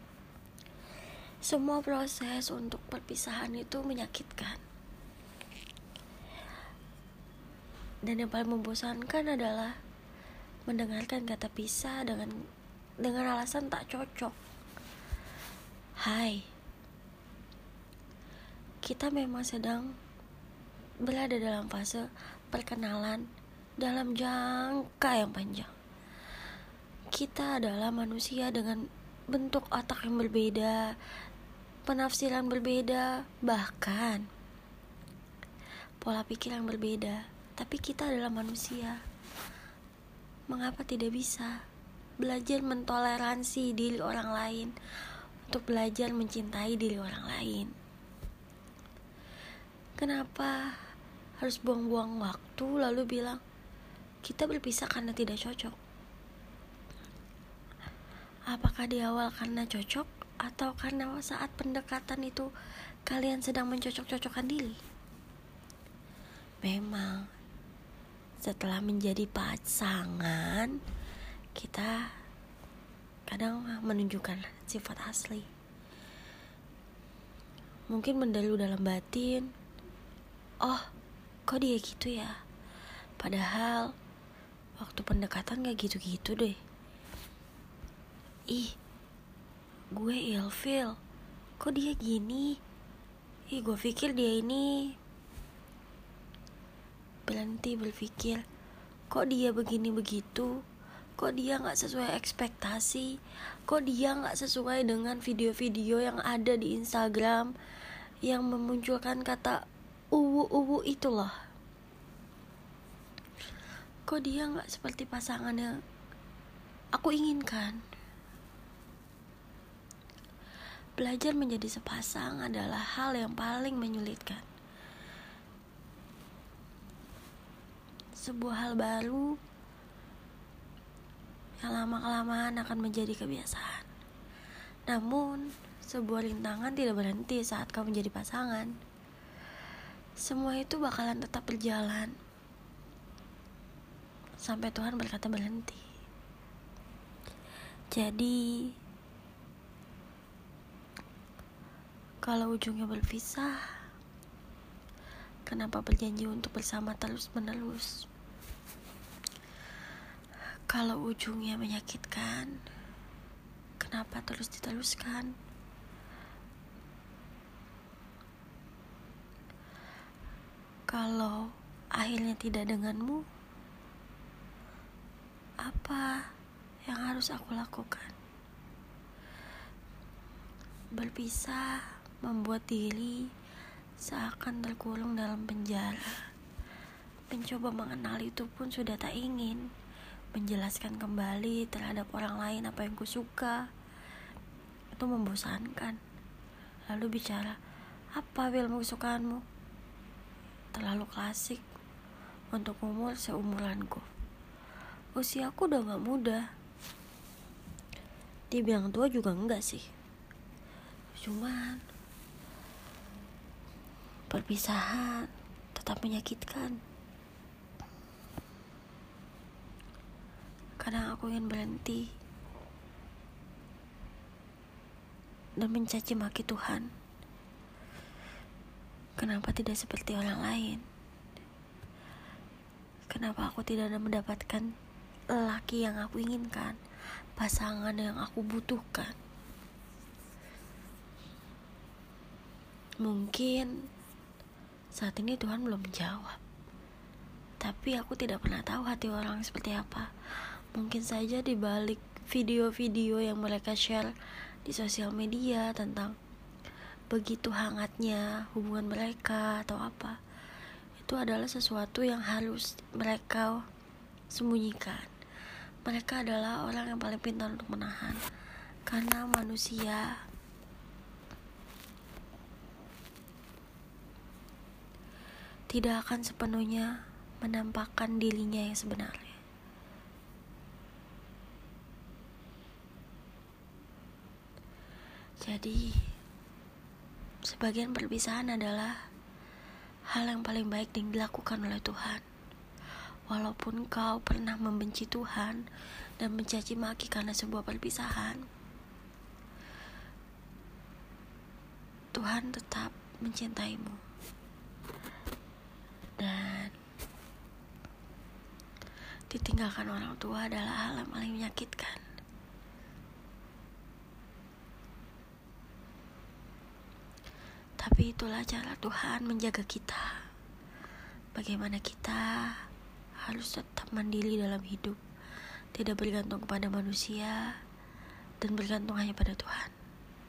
Semua proses untuk perpisahan itu menyakitkan. Dan yang paling membosankan adalah mendengarkan kata pisah dengan dengan alasan tak cocok. Hai. Kita memang sedang berada dalam fase perkenalan dalam jangka yang panjang. Kita adalah manusia dengan bentuk otak yang berbeda, penafsiran berbeda, bahkan pola pikir yang berbeda. Tapi kita adalah manusia. Mengapa tidak bisa belajar mentoleransi diri orang lain untuk belajar mencintai diri orang lain? Kenapa harus buang-buang waktu lalu bilang kita berpisah karena tidak cocok? Apakah di awal karena cocok atau karena saat pendekatan itu kalian sedang mencocok-cocokkan diri? Memang setelah menjadi pasangan kita kadang menunjukkan sifat asli. Mungkin mendalu dalam batin. Oh, kok dia gitu ya? Padahal waktu pendekatan gak gitu-gitu deh. Ih, gue ilfil. Kok dia gini? Ih gue pikir dia ini berhenti berpikir kok dia begini begitu? Kok dia nggak sesuai ekspektasi? Kok dia nggak sesuai dengan video-video yang ada di Instagram yang memunculkan kata uwu uwu itu loh? Kok dia nggak seperti pasangan yang aku inginkan Belajar menjadi sepasang adalah hal yang paling menyulitkan. Sebuah hal baru yang lama-kelamaan akan menjadi kebiasaan. Namun, sebuah rintangan tidak berhenti saat kau menjadi pasangan. Semua itu bakalan tetap berjalan sampai Tuhan berkata berhenti. Jadi, kalau ujungnya berpisah, Kenapa berjanji untuk bersama terus-menerus? Kalau ujungnya menyakitkan, kenapa terus diteruskan? Kalau akhirnya tidak denganmu, apa yang harus aku lakukan? Berpisah membuat diri seakan terkurung dalam penjara. Mencoba mengenal itu pun sudah tak ingin. Menjelaskan kembali terhadap orang lain apa yang kusuka itu membosankan. Lalu bicara, apa film kesukaanmu? Terlalu klasik untuk umur seumuranku. Usiaku udah gak muda. Dibilang tua juga enggak sih. Cuman perpisahan tetap menyakitkan. Kadang aku ingin berhenti dan mencaci maki Tuhan. Kenapa tidak seperti orang lain? Kenapa aku tidak mendapatkan laki yang aku inginkan, pasangan yang aku butuhkan? Mungkin saat ini Tuhan belum menjawab. Tapi aku tidak pernah tahu hati orang seperti apa. Mungkin saja di balik video-video yang mereka share di sosial media tentang begitu hangatnya hubungan mereka atau apa. Itu adalah sesuatu yang harus mereka sembunyikan. Mereka adalah orang yang paling pintar untuk menahan. Karena manusia tidak akan sepenuhnya menampakkan dirinya yang sebenarnya. Jadi, sebagian perpisahan adalah hal yang paling baik yang dilakukan oleh Tuhan. Walaupun kau pernah membenci Tuhan dan mencaci maki karena sebuah perpisahan, Tuhan tetap mencintaimu. Ditinggalkan orang tua adalah hal yang paling menyakitkan. Tapi itulah cara Tuhan menjaga kita. Bagaimana kita harus tetap mandiri dalam hidup, tidak bergantung kepada manusia, dan bergantung hanya pada Tuhan.